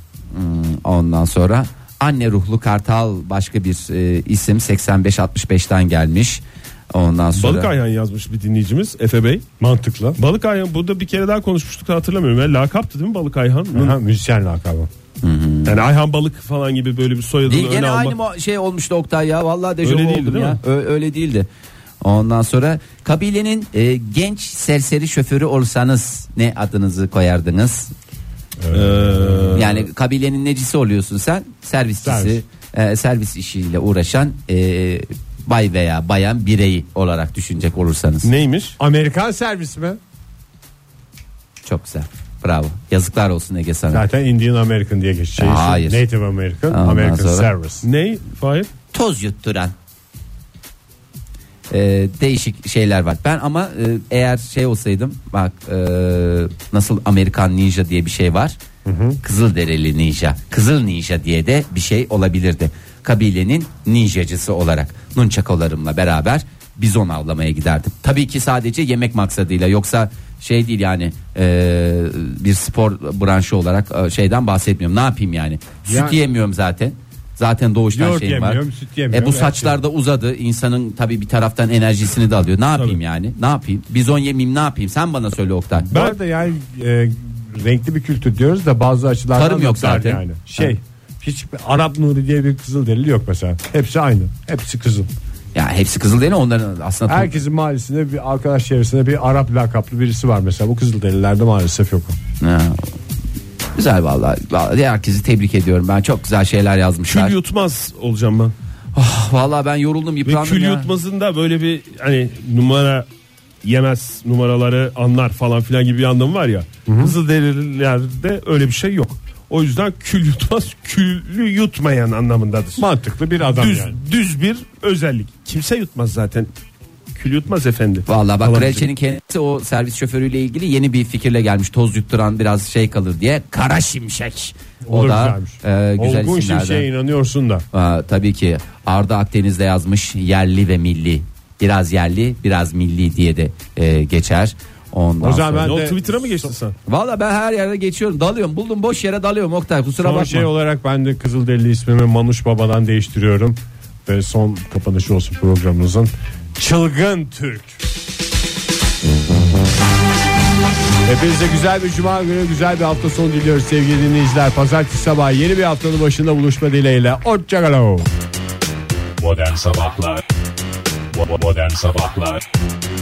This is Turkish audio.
Ondan sonra Anne Ruhlu Kartal başka bir e, isim 85-65'ten gelmiş. Ondan sonra Balık ayhan yazmış bir dinleyicimiz Efe Bey. Mantıklı. Balık ayhan burada bir kere daha konuşmuştuk hatırlamıyorum. Ya. Lakaptı değil mi Balık ayhan'ın? Aha, müzisyen lakabı. Yani Ayhan Balık falan gibi böyle bir soyadını Değil öne gene almak. aynı mu- şey olmuştu Oktay ya. Vallahi dejavu Öyle öyle değildi, değil ya. mi? Ö- öyle değildi. Ondan sonra kabilenin e, genç serseri şoförü olsanız ne adınızı koyardınız? Ee, Yani kabilenin necisi oluyorsun sen? Servisçisi, e, servis işiyle uğraşan e, bay veya bayan bireyi olarak düşünecek olursanız. Neymiş? Amerikan servis mi? Çok güzel. Bravo. Yazıklar olsun Ege sana. Zaten Indian American diye geçecek. Hayır. Native American, Ondan American sonra- Service. Ney? Fahir? toz yutturan Ee, değişik şeyler var. Ben ama e, eğer şey olsaydım bak e, nasıl Amerikan Ninja diye bir şey var. Kızılderili Ninja, Kızıl Ninja diye de bir şey olabilirdi. Kabilenin ninjacısı olarak nunçakolarımla beraber bizon avlamaya giderdim. Tabii ki sadece yemek maksadıyla yoksa şey değil yani e, bir spor branşı olarak e, şeyden bahsetmiyorum. Ne yapayım yani? Süt Yani- yemiyorum zaten. Zaten doğuştan Yoğurt şeyim var. yemiyorum, süt yemiyorum. E bu Her saçlar da uzadı. İnsanın tabii bir taraftan enerjisini de alıyor. Ne yapayım Tabii. yani? Ne yapayım? Bizon yemeyeyim ne yapayım? Sen bana söyle Oktay. Bu arada yani e, renkli bir kültür diyoruz da bazı açılardan Tarım da yok dar zaten. Yani. Şey hiç Arap Nuri diye bir kızıl derili yok mesela. Hepsi aynı. Hepsi kızıl. Ya hepsi kızıl değil mi? Onların aslında Herkesin mahallesinde bir arkadaş çevresinde bir Arap lakaplı birisi var mesela. Bu kızıl derilerde maalesef yok. Ha. Güzel vallahi. Vallahi herkesi tebrik ediyorum. Ben çok güzel şeyler yazmışlar. Kül yutmaz olacağım ben. Ah, vallahi ben yoruldum, Ve yıprandım kül ya. yutmazında böyle bir hani numara yemez numaraları anlar falan filan gibi bir anlamı var ya. Hızlı delirlerde öyle bir şey yok. O yüzden kül yutmaz külü yutmayan anlamındadır. Mantıklı bir adam düz, yani. düz bir özellik. Kimse yutmaz zaten. Kül yutmaz efendi. Vallahi bak Falan kraliçenin kendisi o servis şoförüyle ilgili yeni bir fikirle gelmiş. Toz yutturan biraz şey kalır diye. Kara Şimşek. O Olur da güzelmiş. e, güzel Olgun isimlerden. Şimşek'e inanıyorsun da. Aa, Ee, tabii ki Arda Akdeniz'de yazmış yerli ve milli. Biraz yerli biraz milli diye de e, geçer. Ondan O zaman sonra... ben Ne o de Twitter'a mı geçtin sen? Valla ben her yerde geçiyorum dalıyorum buldum boş yere dalıyorum Oktay kusura son bakma. şey olarak ben de Kızılderili ismimi Manuş Baba'dan değiştiriyorum. Ve son kapanışı olsun programımızın. Çılgın Türk. Hepinize güzel bir cuma günü, güzel bir hafta sonu diliyoruz sevgili dinleyiciler. Pazartesi sabahı yeni bir haftanın başında buluşma dileğiyle. Hoşçakalın. Modern Sabahlar Bo- Modern Sabahlar